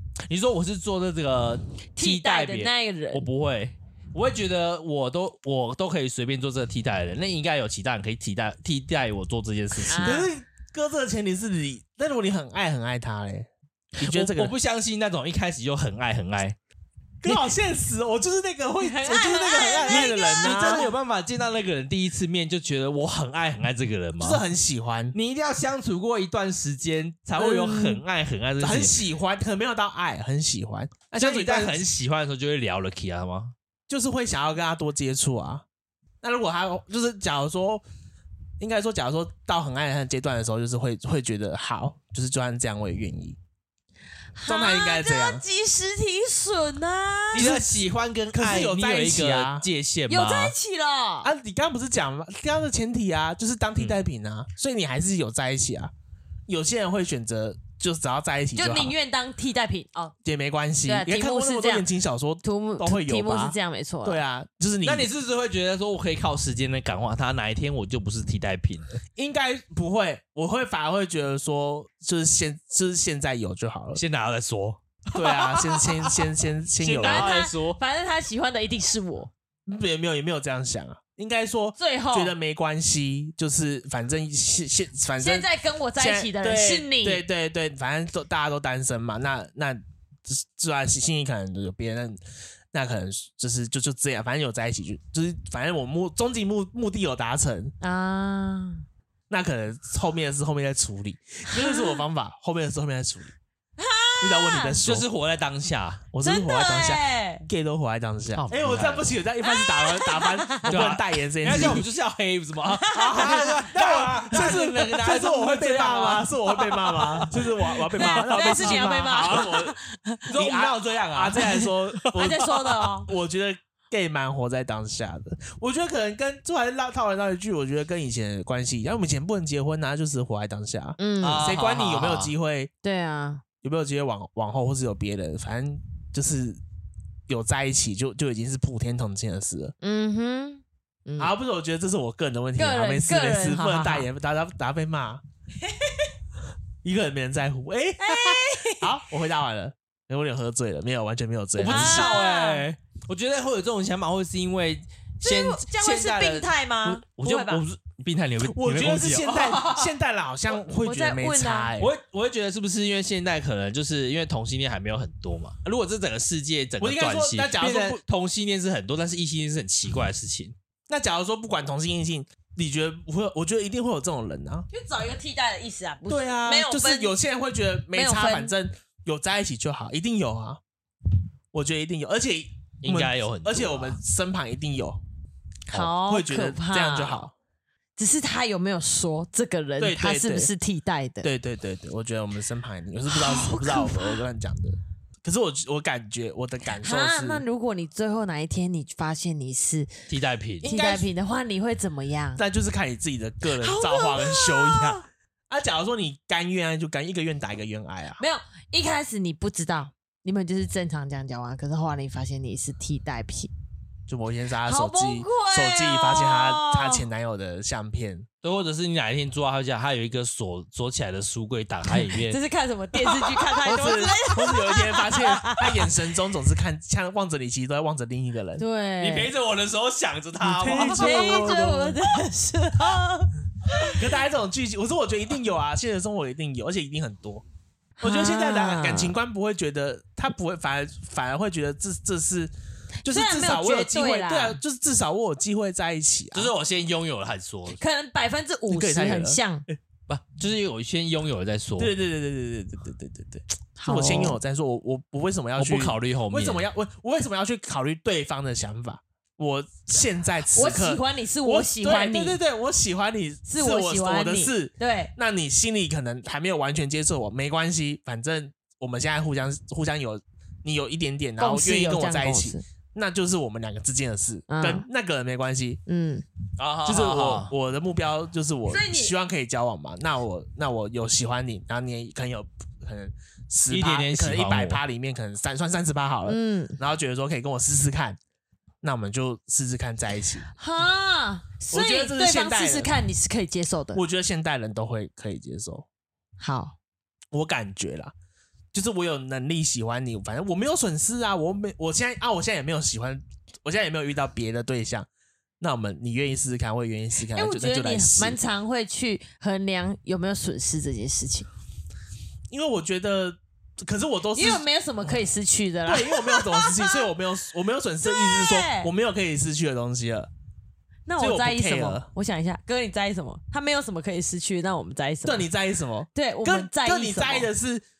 你说我是做的这个替代的别人那个人我，不会，我会觉得我都我都可以随便做这个替代的人，那应该有其他人可以替代替代我做这件事情。啊可是哥，这个前提是你，但如果你很爱很爱他嘞，你觉得这个我我不相信那种一开始就很爱很爱，哥好现实哦，我就是那个会，我就是那个很爱很爱的人你啊，真的有办法见到那个人第一次面就觉得我很爱很爱这个人吗？就是很喜欢，你一定要相处过一段时间才会有很爱很爱这件很事情。喜欢，可能没有到爱，很喜欢，那像你在很喜欢的时候就会聊了 Kia 吗？就是会想要跟他多接触啊。那如果他就是假如说，应该说，假如说到很爱他的阶段的时候，就是会会觉得好，就是就算这样我也愿意。状态应该是这样啊及时停损呐、你的喜欢跟可爱，是有你在有一一起啊个界限吗？有在一起了啊，你刚刚不是讲吗？刚刚的前提啊，就是当替代品嗯啊，所以你还是有在一起啊。有些人会选择就只要在一起就好，宁愿当替代品哦。也没关系。对啊你看过那么题目是这多样啊言情小说，图目都会有吧题目是这样没错，对，啊，就是你，那你是不是会觉得说，我可以靠时间来感化他？哪一天我就不是替代品了？应该不会，我会反而会觉得说，就是现就是现在有就好 了。先拿来说，对啊，先先先先先有拿了，来说。反正他喜欢的一定是我。也没有也没有这样想啊。应该说最后觉得没关系，就是反正现现反正现在跟我在一起的人对是你，对对对，反正都大家都单身嘛，那那虽然心里可能有别人，那可能就是就就这样，反正有在一起就就是反正我目终极目目的有达成，啊，那可能后面的事后面再处理，这就是我方法，后面的事后面再处理。遇到问题再说。就是活在当 下。我真啊真是活的在当下哎， ，gay 都活在当下好。哎，我这样不行，我这样一翻子打 完打翻，我不啊能代言这你件看，事像情我们。就是要黑，不是 吗？那我这是那个大家这是我会被骂吗？啊是我会被骂吗？就是我我要被骂，那我被对是你气要被吗骂好，那我你说我们哪有这样啊，啊？这来说，我。还在说的哦 我觉得 gay 蛮活在当下的。我觉得可能跟这还是拉套回到一句，我觉得跟以前的关系一样，我们以前不能结婚啊，就是活在当下，嗯，啊谁管你有没好有好好机会，对啊，有没有机会往往后，或是有别人，反正就是有在一起就就已经是普天同庆的事了。嗯哼，嗯啊，不是，我觉得这是我个人的问题，个人啊，没事个没人事，好不能好代好言，打打打被骂， 一个人没人在乎。哎， 好，我回答完了，我有点喝醉了，没有，完全没有醉， 我不知啊道哎、啊我觉得会有这种想法，会是因为现这样会现是在的病态吗？我不就会吧我不是病态，你 会被 我你觉会攻得是击哦现代现代人好像会觉得没差、欸，我会我会觉得是不是因为现代可能就是因为同性恋还没有很多嘛？如果这整个世界整我个应该说转型，那假如说变成不同性恋是很多，但是异性恋是很奇怪的事情。那假如说不管同性异性，你觉得不会？我觉得一定会有这种人啊。就找一个替代的意思啊，不是对啊，没有就是分有些人会觉得没没有差，分反正有在一起就好，一定有啊。我觉得一定有，而且应该有很多啊而且我们身旁一定有，好会觉可得怕，这样就。好。只是他有没有说这个对人对他是不对是替代的？对对对对，我觉得我们身旁一定有，是不知道不知道我乱讲的。可是我我感觉我的感受哈，是，啊那如果你最后哪一天你发现你是替代品，替代品的话，你会怎么样？但就是看你自己的个人造化跟修养。啊，假如说你甘愿爱就甘，一个愿打一个愿挨啊。没有，一开始你不知道，你们就是正常这样讲完，可是后来你发现你是替代品，就某一天是她好手机、崩溃哦手机里发现她她前男友的相片，对，或者是你哪一天住到他家，他有一个锁锁起来的书柜，打 开里面这是看什么电视剧看或太多之 是类的。或是有一天发现她眼神中总是看像望着你，其实都在望着另一个人。对，你陪着我的时候想着他你吗？陪陪着我的时候，可大家这种剧情，我说我觉得一定有啊，现实生活一定有，而且一定很多。我觉得现在的啊感情观不会觉得，他不会，反而反而会觉得这这是，就是虽然至没有少我有绝机会，对对啦啊，就是至少我有机会在一起啊。 就是我先拥有了再说，可能百分之这五个也十太远很了像。不就是我先拥有了再说，对对对对对对对对对对对，是好我哦先有再说，我我我为什么要我去不考虑后面为什么要我我为什么要去考虑对方的想法？我现在此我刻喜欢你是我喜欢你，对对对对，我喜欢你是我喜欢我的你，事。对，那你心里可能还没有完全接受我，没关系，反正我们现在互相互相有你有一点点，然后共识愿意有跟这我样在一共起，识，那就是我们两个之间的事，嗯跟那个人没关系。嗯，啊？就是好好我好我的目标就是我所以你希望可以交往嘛，那我那我有喜欢你，然后你也可能有可能十一点点喜可欢能我一百趴里面可能三算三十趴好了，嗯，然后觉得说可以跟我试试看，那我们就试试看在一起。哈，所以觉得这是对现方代试人试看你是可以接受的。我觉得现代人都会可以接受，好，我感觉啦，就是我有能力喜欢你，反正我没有损失啊，我没我现在啊，我现在也没有喜欢，我现在也没有遇到别的对象。那我们你愿意试试看，我也愿意试试看，哎，那我就觉那就得来你试。蛮常会去衡量有没有损失这件事情，因为我觉得，可是我都哦是因为没有什么可以失去的啦对，。因为我没有什么失去，所以我没有我没有损失的意思是说 对我没有可以失去的东西了。那所以我我不在意什么 care？我想一下，哥，你在意什么？他没有什么可以失去，那我们在意什么？对，你在意什么？对我跟们在意什跟么你在意的是